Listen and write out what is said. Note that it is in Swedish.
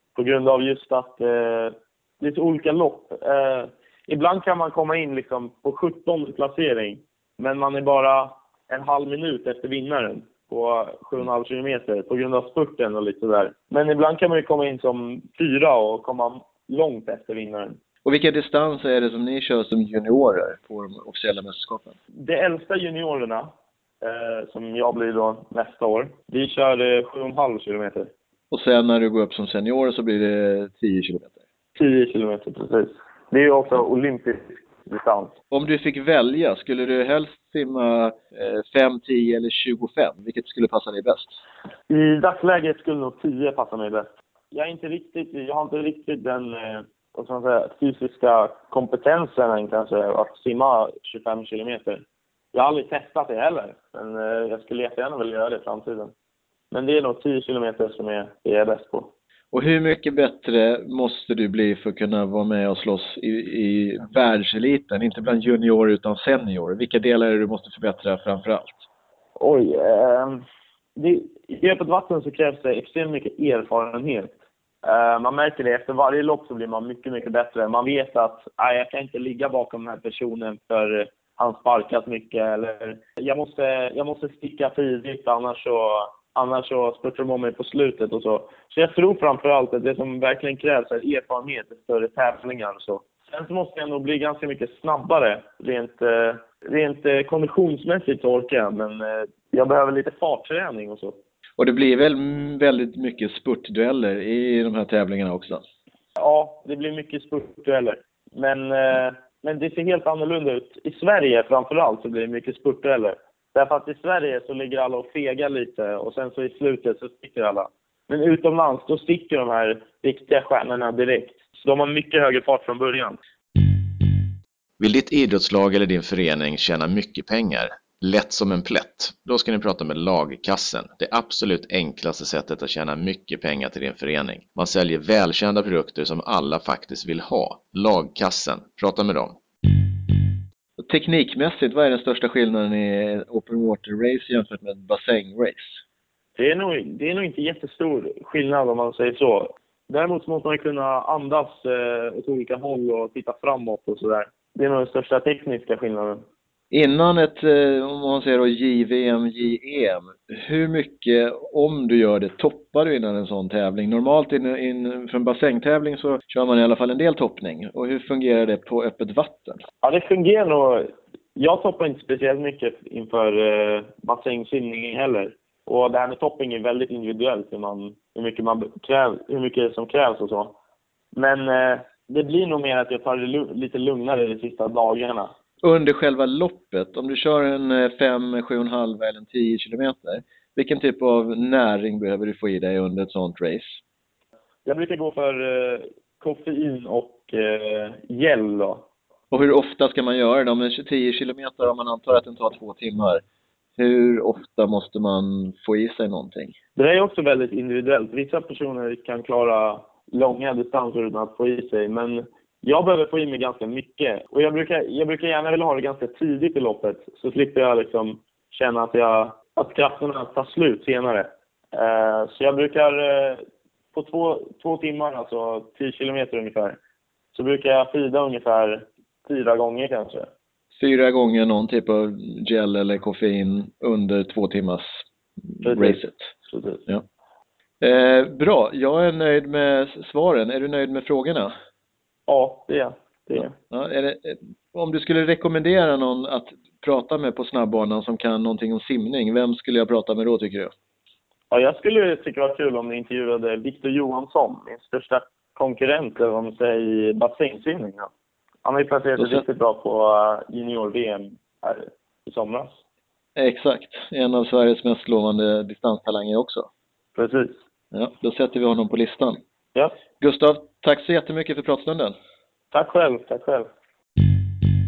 På grund av just att eh, det är så olika lopp. Eh, ibland kan man komma in liksom på 17 placering, men man är bara en halv minut efter vinnaren på 7,5 kilometer på grund av spurten och lite där. Men ibland kan man ju komma in som fyra och komma långt efter vinnaren. Och vilka distanser är det som ni kör som juniorer på de officiella mästerskapen? De äldsta juniorerna, eh, som jag blir då nästa år, vi kör eh, 7,5 kilometer. Och sen när du går upp som senior så blir det 10 kilometer? 10 kilometer, precis. Det är ju också olympisk distans. Om du fick välja, skulle du helst simma eh, 5, 10 eller 25? Vilket skulle passa dig bäst? I dagsläget skulle nog 10 passa mig bäst. Jag är inte riktigt, jag har inte riktigt den eh, vad ska man säga, fysiska kompetensen än kanske att simma 25 kilometer. Jag har aldrig testat det heller, men eh, jag skulle jättegärna vilja göra det i framtiden. Men det är nog 10 kilometer som jag är bäst på. Och hur mycket bättre måste du bli för att kunna vara med och slåss i, i världseliten? Inte bland junior utan senior. Vilka delar är det du måste förbättra framför allt? Oj. Eh, det, I öppet vatten så krävs det extremt mycket erfarenhet. Eh, man märker det, efter varje lopp så blir man mycket, mycket bättre. Man vet att nej, jag kan inte ligga bakom den här personen för han sparkat mycket eller jag måste, jag måste sticka tidigt annars så, annars så spurtar de om mig på slutet och så. Så jag tror framförallt att det som verkligen krävs är erfarenhet, i större tävlingar och så. Sen så måste jag nog bli ganska mycket snabbare rent, eh, rent eh, konditionsmässigt orkar jag, men jag behöver lite fartträning och så. Och det blir väl väldigt mycket spurtdueller i de här tävlingarna också? Ja, det blir mycket spurtdueller. Men, eh, men det ser helt annorlunda ut. I Sverige framförallt så blir det mycket spurtdueller. Därför att i Sverige så ligger alla och fegar lite och sen så i slutet så sticker alla. Men utomlands, då sticker de här riktiga stjärnorna direkt. Så de har mycket högre fart från början. Vill ditt idrottslag eller din förening tjäna mycket pengar? Lätt som en plätt. Då ska ni prata med lagkassen. Det absolut enklaste sättet att tjäna mycket pengar till din förening. Man säljer välkända produkter som alla faktiskt vill ha. Lagkassen. Prata med dem. Teknikmässigt, vad är den största skillnaden i open water race jämfört med bassängrace? Det är, nog, det är nog inte jättestor skillnad om man säger så. Däremot måste man kunna andas eh, åt olika håll och titta framåt och sådär. Det är nog den största tekniska skillnaden. Innan ett, eh, om man säger då JVM, JEM, hur mycket, om du gör det, toppar du innan en sån tävling? Normalt in, in, för en bassängtävling så kör man i alla fall en del toppning. Och hur fungerar det på öppet vatten? Ja, det fungerar nog. Jag toppar inte speciellt mycket inför eh, bassängsimning heller. Och det här med topping är väldigt individuellt, hur, man, hur, mycket, man kräv, hur mycket som krävs och så. Men eh, det blir nog mer att jag tar det lite lugnare de sista dagarna under själva loppet, om du kör en 5, eh, 7,5 eller en 10 kilometer, vilken typ av näring behöver du få i dig under ett sånt race? Jag brukar gå för eh, koffein och eh, gel då. Och hur ofta ska man göra det? Om en 10 kilometer, om man antar att den tar två timmar, hur ofta måste man få i sig någonting? Det är också väldigt individuellt. Vissa personer kan klara långa distanser utan att få i sig, men jag behöver få i mig ganska mycket. Och jag brukar, jag brukar gärna vilja ha det ganska tidigt i loppet, så slipper jag liksom känna att, jag, att krafterna tar slut senare. Uh, så jag brukar, uh, på två, två timmar, alltså 10 kilometer ungefär, så brukar jag fida ungefär fyra gånger kanske. Fyra gånger någon typ av gel eller koffein under två timmars Precis. racet? Precis. Ja. Eh, bra, jag är nöjd med svaren. Är du nöjd med frågorna? Ja, det är det. Ja, är det, om du skulle rekommendera någon att prata med på snabbbanan som kan någonting om simning, vem skulle jag prata med då tycker du? Ja, jag skulle tycka det var kul om ni intervjuade Viktor Johansson, min största konkurrent om man säger, i bassängsimning. Han har ju placerat sig riktigt bra på eh, junior-VM här i somras. Exakt, en av Sveriges mest lovande distanstalanger också. Precis. Ja, då sätter vi honom på listan. Ja. Gustav, tack så jättemycket för pratstunden. Tack själv, tack själv.